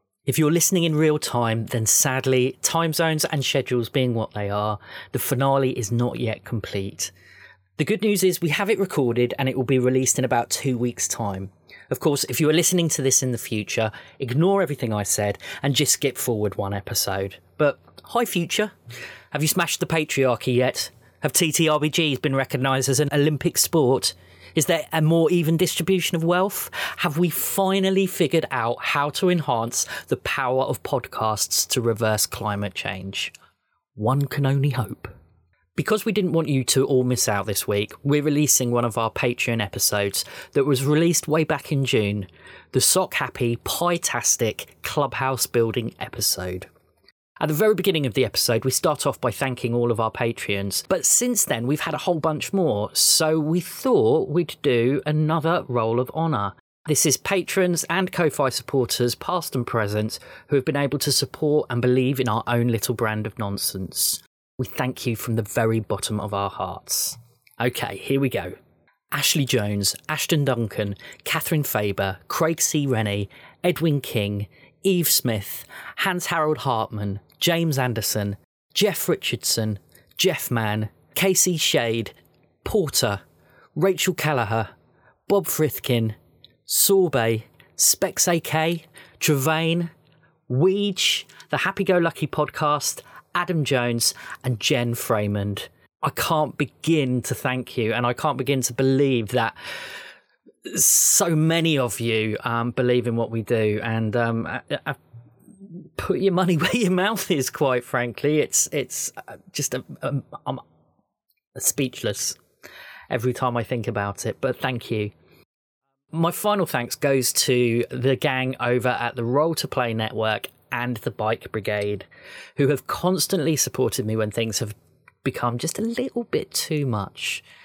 If you're listening in real time, then sadly, time zones and schedules being what they are, the finale is not yet complete. The good news is we have it recorded and it will be released in about two weeks' time. Of course, if you are listening to this in the future, ignore everything I said and just skip forward one episode. But hi, future. Have you smashed the patriarchy yet? Have TTRBGs been recognised as an Olympic sport? Is there a more even distribution of wealth? Have we finally figured out how to enhance the power of podcasts to reverse climate change? One can only hope. Because we didn't want you to all miss out this week, we're releasing one of our Patreon episodes that was released way back in June the Sock Happy Pietastic Clubhouse Building episode. At the very beginning of the episode, we start off by thanking all of our Patreons, but since then we've had a whole bunch more, so we thought we'd do another Roll of Honour. This is patrons and Ko fi supporters, past and present, who have been able to support and believe in our own little brand of nonsense. We thank you from the very bottom of our hearts. Okay, here we go. Ashley Jones, Ashton Duncan, Catherine Faber, Craig C. Rennie, Edwin King, Eve Smith, Hans Harold Hartman, James Anderson, Jeff Richardson, Jeff Mann, Casey Shade, Porter, Rachel Kelleher, Bob Frithkin, Sorbet, Specs AK, Trevane, Weege, The Happy Go Lucky Podcast, Adam Jones, and Jen Freymond. I can't begin to thank you, and I can't begin to believe that so many of you um, believe in what we do, and um, I, I put your money where your mouth is. Quite frankly, it's it's uh, just a, a, I'm speechless every time I think about it. But thank you. My final thanks goes to the gang over at the Roll to Play Network and the Bike Brigade, who have constantly supported me when things have become just a little bit too much.